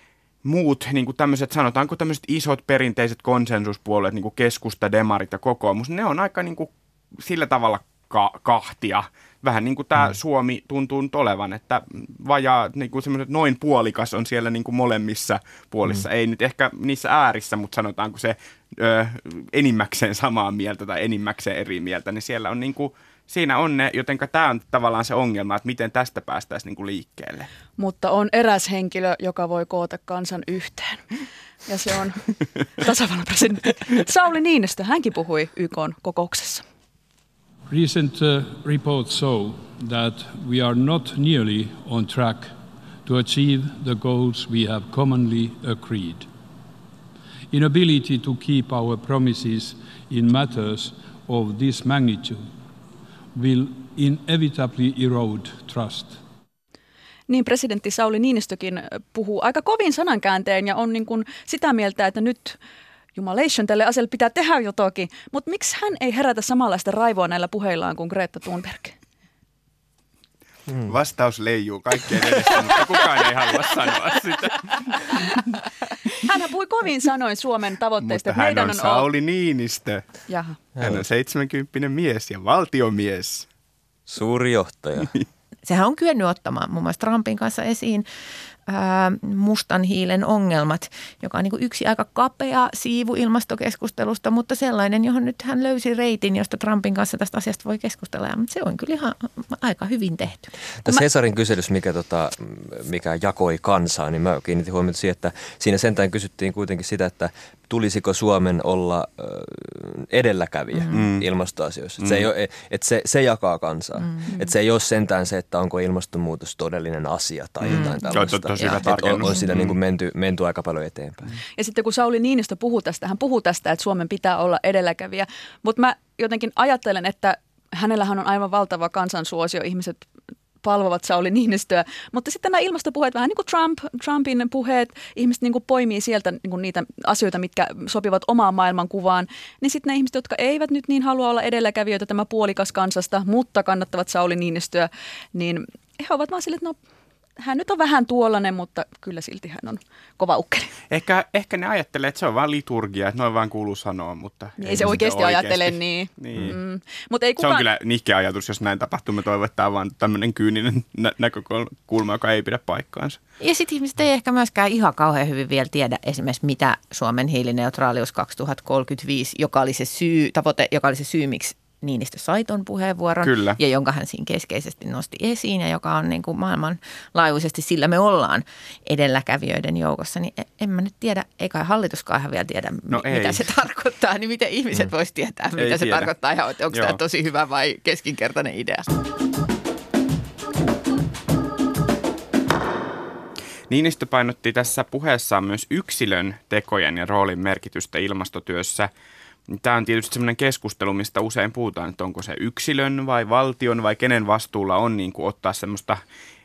muut niin kuin tämmöiset, sanotaanko tämmöiset isot perinteiset konsensuspuolueet, niin kuin keskusta, demarit ja kokoomus, ne on aika niin kuin sillä tavalla ka- kahtia. Vähän niin kuin tämä mm. Suomi tuntuu nyt olevan, että vajaa niin kuin noin puolikas on siellä niin kuin molemmissa puolissa. Mm. Ei nyt ehkä niissä äärissä, mutta sanotaanko se ö, enimmäkseen samaa mieltä tai enimmäkseen eri mieltä, niin siellä on niin kuin, siinä on ne, jotenka tämä on tavallaan se ongelma, että miten tästä päästäisiin niin kuin liikkeelle. Mutta on eräs henkilö, joka voi koota kansan yhteen. Ja se on tasavallan presidentti Sauli Niinistö. Hänkin puhui YK kokouksessa. Recent uh, reports show that we are not nearly on track to achieve the goals we have commonly agreed. Inability to keep our promises in matters of this magnitude will inevitably erode trust. Niin presidentti Sauli Niinistökin puhuu aika kovin sanankäänteen ja on niin kuin sitä mieltä, että nyt jumalation tälle asialle pitää tehdä jotakin. Mutta miksi hän ei herätä samanlaista raivoa näillä puheillaan kuin Greta Thunberg? Hmm. Vastaus leijuu kaikkien edessä, mutta kukaan ei halua sanoa sitä. Hän puhui kovin sanoin Suomen tavoitteista. Mutta hän on, on Sauli Niinistö. Jaha. Hän on 70 mies ja valtiomies. Suuri johtaja. Sehän on kyennyt ottamaan muun muassa Trumpin kanssa esiin ää, mustan hiilen ongelmat, joka on niin yksi aika kapea siivu ilmastokeskustelusta, mutta sellainen, johon nyt hän löysi reitin, josta Trumpin kanssa tästä asiasta voi keskustella. Ja, mutta se on kyllä ihan aika hyvin tehty. Tässä Hesarin kyselys, mikä, tota, mikä jakoi kansaa, niin mä kiinnitin huomiota siihen, että siinä sentään kysyttiin kuitenkin sitä, että tulisiko Suomen olla edelläkävijä mm. ilmastoasioissa. Mm. Se, ei ole, et se, se jakaa kansaa. Mm. Et se ei ole sentään se, että onko ilmastonmuutos todellinen asia tai mm. jotain tällaista. Tosi hyvä on, on siinä niin kuin menty, menty aika paljon eteenpäin. Ja sitten kun Sauli Niinistö puhuu tästä, hän puhuu tästä, että Suomen pitää olla edelläkävijä. Mutta mä jotenkin ajattelen, että hänellähän on aivan valtava kansansuosio. Ihmiset palvovat Sauli Niinistöä. Mutta sitten nämä ilmastopuheet, vähän niin kuin Trump, Trumpin puheet, ihmiset niin kuin poimii sieltä niin kuin niitä asioita, mitkä sopivat omaan maailmankuvaan. Niin sitten ne ihmiset, jotka eivät nyt niin halua olla edelläkävijöitä tämä puolikas kansasta, mutta kannattavat Sauli Niinistöä, niin he ovat vaan sille, että no hän nyt on vähän tuollainen, mutta kyllä silti hän on kova ukkeli. Ehkä, ehkä ne ajattelee, että se on vain liturgia, että noin vaan kuuluu sanoa, mutta... Niin, ei se oikeasti, oikeasti ajattele niin. niin. Mm. Mut ei kukaan... Se on kyllä nihkeä ajatus, jos näin tapahtuu. Me toivotaan vaan tämmöinen kyyninen nä- näkökulma, joka ei pidä paikkaansa. Ja sitten ihmiset ei ehkä myöskään ihan kauhean hyvin vielä tiedä esimerkiksi, mitä Suomen hiilineutraalius 2035, joka oli se syy, tavoite, joka oli se syy, miksi Niinistö sai ton puheenvuoron Kyllä. ja jonka hän siinä keskeisesti nosti esiin ja joka on niin kuin maailmanlaajuisesti, sillä me ollaan edelläkävijöiden joukossa, niin en mä nyt tiedä, eikä hallituskaan ihan vielä tiedä, no mitä ei. se tarkoittaa, niin miten ihmiset mm. vois tietää, mitä ei se tiedä. tarkoittaa ja onko Joo. tämä tosi hyvä vai keskinkertainen idea. Niinistö painotti tässä puheessaan myös yksilön tekojen ja roolin merkitystä ilmastotyössä – Tämä on tietysti sellainen keskustelu, mistä usein puhutaan, että onko se yksilön vai valtion vai kenen vastuulla on niin kuin ottaa semmoista